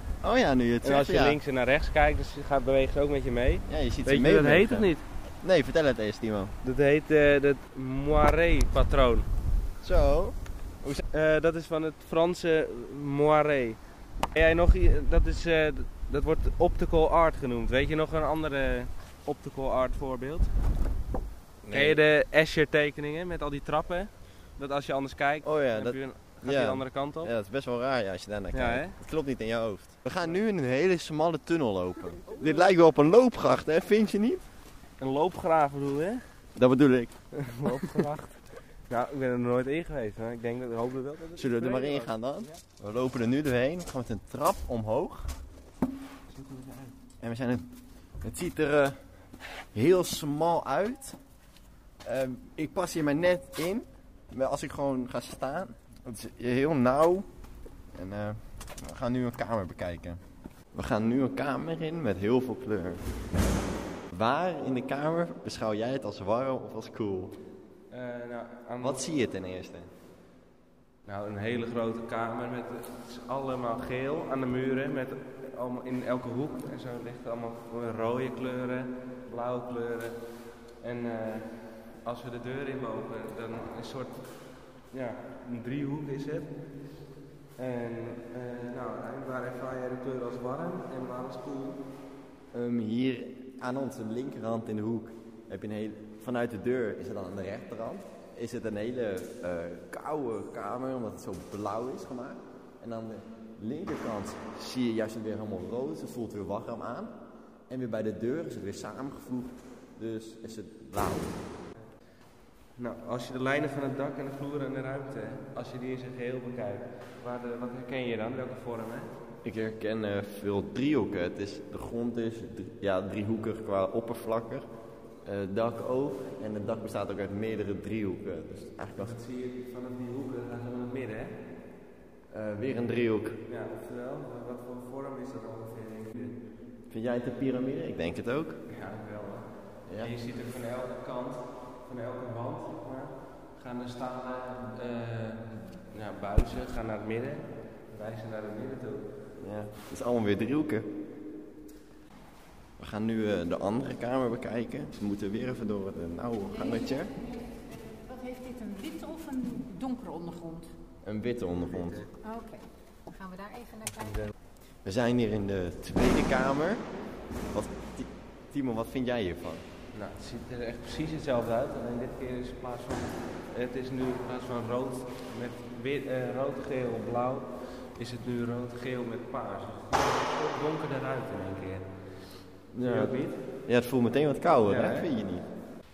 Oh ja, nu je het En zegt, als je ja. links en naar rechts kijkt, dus gaat bewegen ze ook met je mee. Ja, je ziet Weet ze je mee. hoe dat heet of niet? Nee, vertel het eens, Timo. Dat heet het dat Moiré-patroon. Zo. Eh, dat is van het Franse Moiré. Ken jij nog, i- dat, is, eh, d- dat wordt optical art genoemd. Weet je nog een andere optical art voorbeeld? Ken je de Escher tekeningen met al die trappen? Dat als je anders kijkt, Oh ja, dat, dan heb je een, gaat ja. die de andere kant op. ja, dat is best wel raar ja, als je daarnaar Ja, kijkt. hè? Het klopt niet in je hoofd. We gaan nu in een hele smalle tunnel lopen. Dit lijkt wel op een loopgracht, hè? Vind je niet? Een loopgraaf bedoel je? Dat bedoel ik. Loopgracht. nou, ik ben er nooit in geweest, maar ik denk dat ik hoop dat wel. Dat het Zullen we er maar in beneden gaan dan? was. Ja. We lopen er nu doorheen. We gaan met een trap omhoog. En we zijn een, het ziet er eh, heel smal uit. Ehm, ik pas hier maar net in. Maar als ik gewoon ga staan. Het is heel nauw. En eh, we gaan nu een kamer bekijken. We gaan nu een kamer in met heel veel kleur. Waar in de kamer beschouw jij het als warm of als koel? Eh, nou, aan- Wat zie je ten eerste? Nou, een hele grote kamer met het is allemaal geel aan de muren, met allemaal in elke hoek en zo ligt allemaal rode kleuren, blauwe kleuren. En eh, als we de deur inlopen, dan een soort, ja, een driehoek is het. En eh, nou, waar ervaar jij de kleur als warm en waar als koel? Ehm, hier aan onze linkerhand in de hoek heb je een hele. Vanuit de deur is het dan aan de rechterhand. Is het een hele eh, koude kamer, omdat het zo blauw is gemaakt. En aan de linkerkant zie je juist weer helemaal rood. Het voelt weer warm aan. En weer bij de deur is het weer samengevoegd. Dus is het blauw. Nou, als je de lijnen van het dak en de vloer en de ruimte, als je die in zijn geheel bekijkt, waar de- wat herken je dan? Welke vorm, hè? Ik herken eh, veel driehoeken. Het is, de grond is drie- ja, driehoekig qua oppervlakker. Eh, Het dak ook. En het dak bestaat ook uit meerdere driehoeken. Dus eigenlijk was het Dat zie je vanaf die hoeken, dan gaan we naar het midden, hè? eh, weer een driehoek. Ja, oftewel, eh, wat voor vorm is dat ongeveer, denk je? Vind jij het een piramide? Ik denk het ook. Ja, wel. hè. Ja. En je ziet er van elke kant, van elke wand, zeg maar, gaan er stalen eh nou, buizen, gaan naar het midden, wijzen naar het midden toe. Ja. Het is allemaal weer driehoeken. We gaan nu eh, de andere kamer bekijken. Dus we moeten weer even door het eh, nauwe gangetje. Wat heeft dit, een wit of een donkere ondergrond? Een witte ondergrond. Oké, dan gaan we daar even naar kijken. We zijn hier in de tweede kamer. Wat, Ti- Timo, wat vind jij hiervan? Nou, het ziet er echt precies hetzelfde uit, alleen dit keer is in plaats van, het is nu in plaats van rood met wit, eh, rood, geel, blauw, is het nu rood, geel met paars. Dus Het is veel donkerder uit in één keer. Zie je ook niet? Ja, het voelt meteen wat kouder, Ja, hè? hè? Vind je niet?